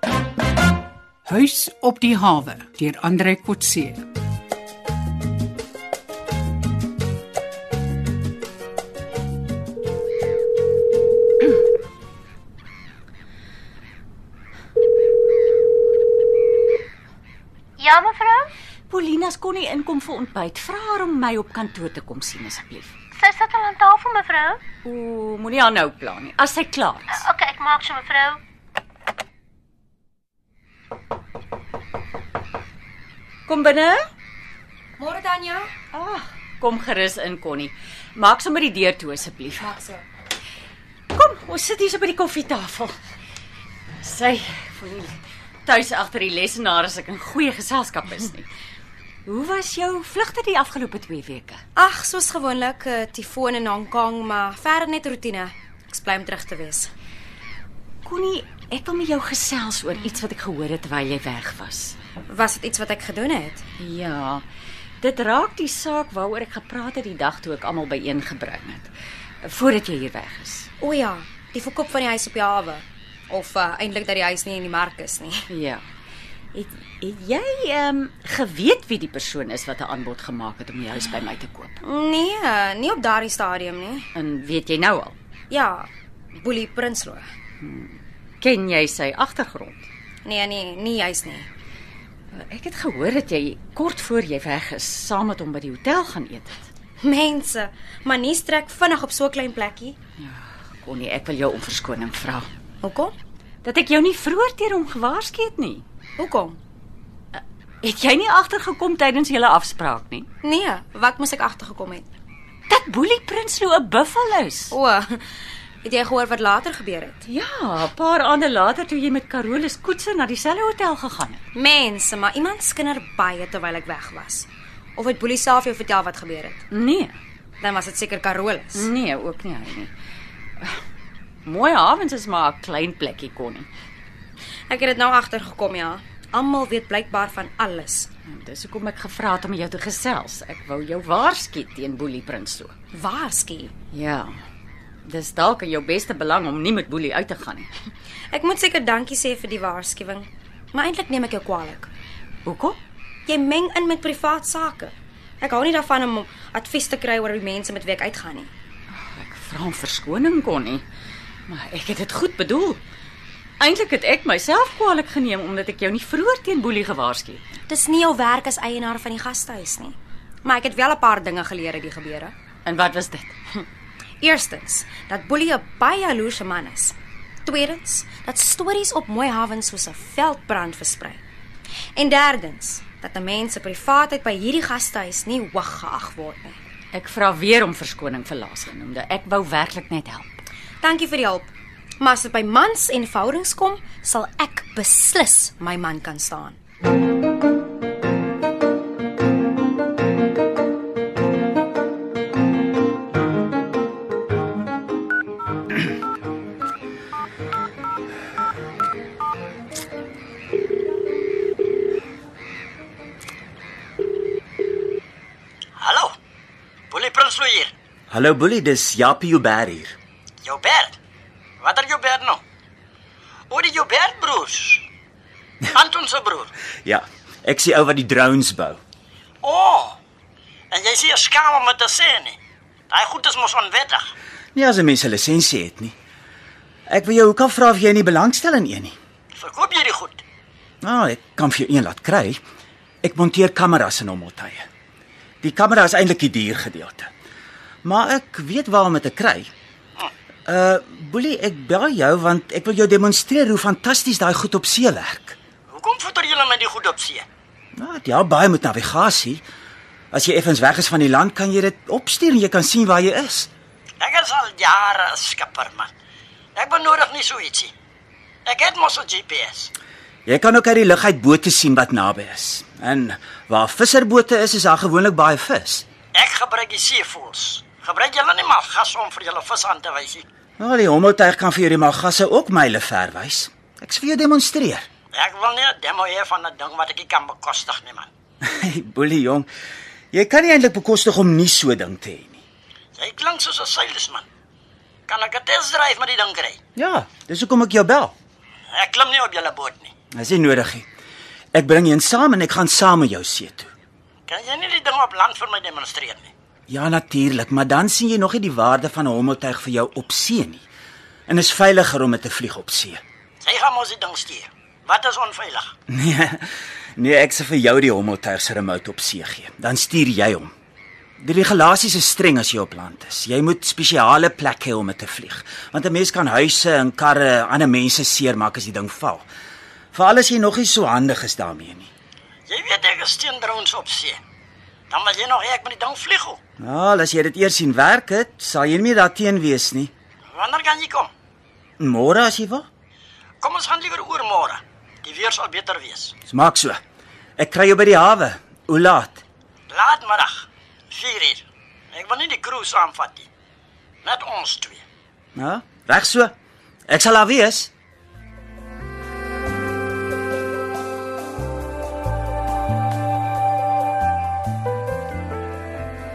Huis op die hawe deur Andre Kotse. Ja, mevrou. Polina's kon nie inkom vir ontbyt. Vra haar om my op kantoor te kom sien asseblief. Sy sit al aan tafel, mevrou. O, moenie haar nou pla nie. As sy klaar is. OK, ek maak so, mevrou. Kom binne. Môre Tanya, Ag, kom gerus in Connie. Maak sommer die deur toe asseblief. maak so. Kom, ons sit hier so by die koffietafel. Sy voel nie tuis agter die lesenaar as ek in goeie geselskap is nie. Hoe was jou vlugte die afgelope 2 weke? Ag, soos gewoonlik, eh, tifoon en Hong Kong, maar verder net rotine. Ek bly om terug te wees. Connie, ek wil met jou gesels oor iets wat ek gehoor het terwyl jy weg was. Was dit iets wat ek gedoen het? Ja. Dit raak die saak waaroor ek gepraat het die dag toe ek almal byeengebring het voordat jy hier weg is. O ja, die verkoop van die huis op die hawe. Of uh, eintlik dat die huis nie in die mark is nie. Ja. Het, het jy ehm um, geweet wie die persoon is wat 'n aanbod gemaak het om die huis by my te koop? Nee, eh, nie op daardie stadium nie. En weet jy nou al? Ja, Boelie Prinsloo. Ken jy sy agtergrond? Nee, nee, nie juis nie. Ek het gehoor dat jy kort voor jy weg is saam met hom by die hotel gaan eet het. Mense, maar nie strek vinnig op so 'n klein plekkie. Connie, ek wil jou om verskoning vra Hoekom? dat ek jou nie vroeër teer hom gewaarsku het nie. Hoekom? Het jy nie agtergekom tydens julle afspraak nie? Nee, wat moes ek agtergekom het? Dat Boelie Prinsloo 'n buffel is. O, eh, het jy gehoor wat later gebeur het? Ja, 'n paar aande later toe jy met Carolus Koetse na dieselfde hotel gegaan het. Mense, maar iemand skinder baie terwyl ek weg was. Of het Boelie self jou vertel wat gebeur het? Nee, Dan was dit seker Carolus. nee, ook nie hy nie. Mooi avonds is maar 'n klein plekkie kon nie. Ek het dit nou agtergekom ja. Almal weet blykbaar van alles. Dis hoekom ek gevra het om met jou te gesels. Ek wou jou waarsku teen Boelie Prinsloo. Waarskynlik. Ja. Dis dalk in jou beste belang om nie met Boelie uit te gaan nie. Ek moet seker dankie sê vir die waarskuwing. Maar eintlik neem ek jou kwaadlik. Hoekom? Jy meng in met privaat sake. Ek hou nie daarvan om advies te kry oor die mense met wie ek uitgaan nie. Ek vra om verskoning kon nie. Maar ek het dit goed bedoel. Eintlik het ek myself kwaadlik geneem omdat ek jou nie vroeër teen Boelie gewaarsku het. Dis nie jou werk as eienaar van die gastehuis nie. Maar ek het wel 'n paar dinge geleer uit die gebeure. En wat was dit? Eerstens, dat Boelie 'n baie jaloerse man is. Tweedens, dat stories op mooi hawens soos 'n veldbrand versprei. En derdens, dat 'n mens se privaatheid by hierdie gastehuis nie hoog geag word nie. Ek vra weer om verskoning vir laasgenoemde. Ek wou werklik net help. Dankie vir die hulp. Maar as dit by mans en verhoudings kom, sal ek beslis my man kan staan. Hallo. Boelie Prinsloo hier. Hallo Boelie, dis Japie Joubert hier. Joubert. Wat is Joubert nou? O, die Joubert broers. Anton se broer. Ja, ek sien ou wat die drones bou. O. Oh, en jy sien skaam om dit te sê nie. Daai goed is mos onwettig. Nie as 'n mens 'n lisensie het nie. Ek wil jou hoekom vra of jy nie belangstel in een nie. Verkoop jy die goed? Nou, ek kan vir jou een laat kry. Ek monteer kameras in hom altye. Die kamera is eintlik die duur gedeelte. Maar ek weet waar om dit te kry. Uh Boelie, ek bel jou want ek wil jou demonstreer hoe fantasties daai goed op see werk. Hoekom voeder julle met die goed op see? Nou, dit help baie met navigasie. As jy effens weg is van die land, kan jy dit opstuur en jy kan sien waar jy is. Ek is al jare 'n skipper man. Ek benodig nie so ietsie. Ek het mos 'n GPS. Jy kan ook uit die lug uit bote sien wat naby is. En waar visserbote is, is daar gewoonlik baie vis. Ek gebruik die seevoels. Gebruik julle nie maar gas om vir julle vis aan te wys nie. Wel, Nou, die hommeltuig kan vir jou die malgasse ook myle ver wys. Ek sal vir jou demonstreer. Ek wil nie 'n demo hê van 'n ding wat ek nie kan bekostig nie man. Hey, boelie jong. Jy kan nie eintlik bekostig om nie so ding te hê nie. Jy klink soos 'n seilsman. Kan ek 'n testdryf met die ding kry? Ja, dis hoekom ek jou bel. Ek klim nie op julle boot nie. Dis nie nodig nie. Ek bring een saam en ek gaan saam met jou see toe. Kan jy nie die ding op land vir my demonstreer nie? Ja natuurlik, maar dan sien jy nog nie die waarde van 'n hommeltuig vir jou op see nie. En is veiliger om dit te vlieg op see. Sy gaan mos die ding stuur. Wat is onveilig? Nee. Nee, ek sê vir jou die hommeltuig se remote op see gee. Dan stuur jy hom. Die regulasies is streng as jy op land is. Jy moet spesiale plek hê om dit te vlieg, want 'n mens kan huise en karre, ander mense seermaak as die ding val. Veral as jy nog nie so handig is daarmee nie. Jy weet ek is teen drones op see. Dan wil jy nog hê ek moet die ding vlieg. hoor. Nou, as jy dit eers sien werk het, sal jy nie meer daarteen wees nie. Wanneer kan jy kom? Môre as jy wil. Kom ons gaan liewer oor môre. Die weer sal beter wees. Dis maak so. Ek kry jou by die hawe. Hoe laat? Laatmiddag. 4 uur. Ek wil nie die cruise aanvat nie. Net ons twee. Ja, reg so. Ek sal daar wees.